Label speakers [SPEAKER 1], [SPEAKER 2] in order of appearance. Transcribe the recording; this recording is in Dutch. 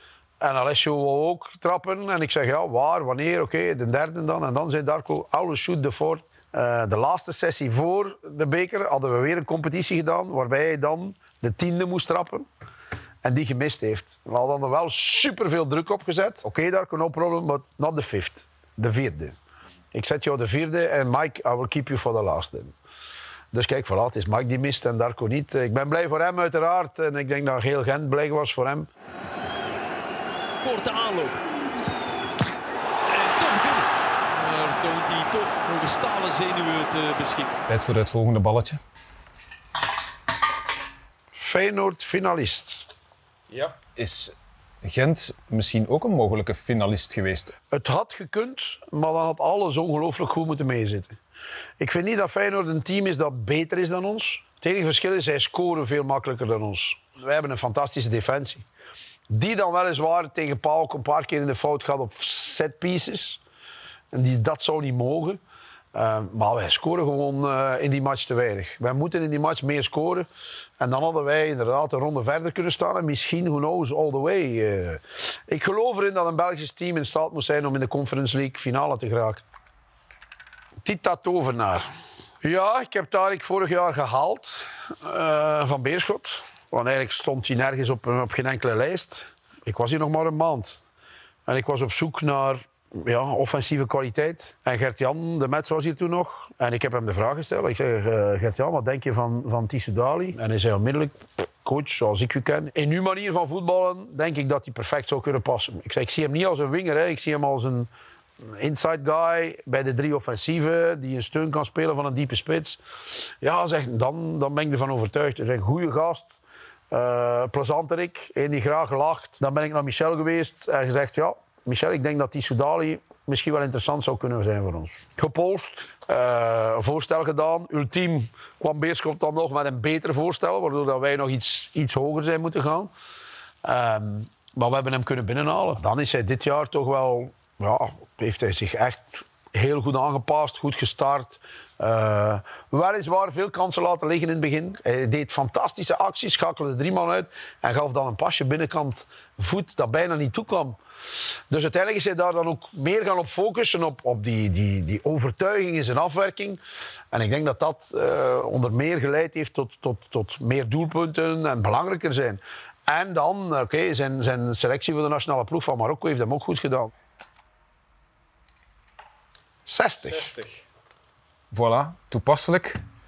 [SPEAKER 1] En Alessio wou ook trappen. En ik zeg, ja, waar, wanneer, oké, de derde dan. En dan zei Darko, alles shoot de fort. de laatste sessie voor de beker hadden we weer een competitie gedaan, waarbij hij dan de tiende moest trappen. En die gemist heeft. We hadden er wel superveel druk op gezet. Oké, okay, Darko, no problem, but not the fifth. De vierde. Ik zet jou de vierde en Mike, I will keep you for the last. Dus kijk, voilà, het is Mike die mist en Darko niet. Ik ben blij voor hem uiteraard en ik denk dat heel Gent blij was voor hem.
[SPEAKER 2] Korte aanloop. En toch binnen. Maar toont hij over stalen zenuwen te beschikken.
[SPEAKER 3] Tijd voor het volgende balletje.
[SPEAKER 1] Feyenoord finalist.
[SPEAKER 3] Ja. Is Gent misschien ook een mogelijke finalist geweest?
[SPEAKER 1] Het had gekund, maar dan had alles ongelooflijk goed moeten meezitten. Ik vind niet dat Feyenoord een team is dat beter is dan ons. Het enige verschil is, zij scoren veel makkelijker dan ons. Wij hebben een fantastische defensie. Die dan weliswaar tegen Pauk een paar keer in de fout gaat op set pieces. En die, dat zou niet mogen. Uh, maar wij scoren gewoon uh, in die match te weinig. Wij moeten in die match meer scoren. En dan hadden wij inderdaad een ronde verder kunnen staan. En misschien, who knows, all the way. Uh, ik geloof erin dat een Belgisch team in staat moet zijn om in de Conference League finale te geraken. Tita Tovenaar. Ja, ik heb Tarik vorig jaar gehaald van Beerschot. Want eigenlijk stond hij nergens op, op geen enkele lijst. Ik was hier nog maar een maand. En ik was op zoek naar ja, offensieve kwaliteit. En Gert-Jan, de Mets was hier toen nog. En ik heb hem de vraag gesteld. Ik zeg, uh, Gert-Jan, wat denk je van, van Dali? En hij zei onmiddellijk, coach, zoals ik u ken. In uw manier van voetballen denk ik dat hij perfect zou kunnen passen. Ik zeg, ik zie hem niet als een winger. Hè. Ik zie hem als een inside guy bij de drie offensieven. Die een steun kan spelen van een diepe spits. Ja, zeg, dan, dan ben ik ervan overtuigd. Hij is een goede gast. Uh, plezanterik, een die graag lacht. Dan ben ik naar Michel geweest en gezegd, ja, Michel, ik denk dat die Soudali misschien wel interessant zou kunnen zijn voor ons. Gepolst, uh, een voorstel gedaan. Ultiem kwam Beerschot dan nog met een beter voorstel, waardoor dat wij nog iets, iets hoger zijn moeten gaan. Um, maar we hebben hem kunnen binnenhalen. Dan is hij dit jaar toch wel, ja, heeft hij zich echt heel goed aangepast, goed gestart. Uh, weliswaar veel kansen laten liggen in het begin. Hij deed fantastische acties, schakelde drie man uit en gaf dan een pasje binnenkant voet dat bijna niet toekwam. Dus uiteindelijk is hij daar dan ook meer gaan op focussen, op, op die, die, die overtuiging in zijn afwerking. En ik denk dat dat uh, onder meer geleid heeft tot, tot, tot meer doelpunten en belangrijker zijn. En dan, oké, zijn, zijn selectie voor de nationale ploeg van Marokko heeft hem ook goed gedaan. 60.
[SPEAKER 3] 60. Voilà, toepasselijk.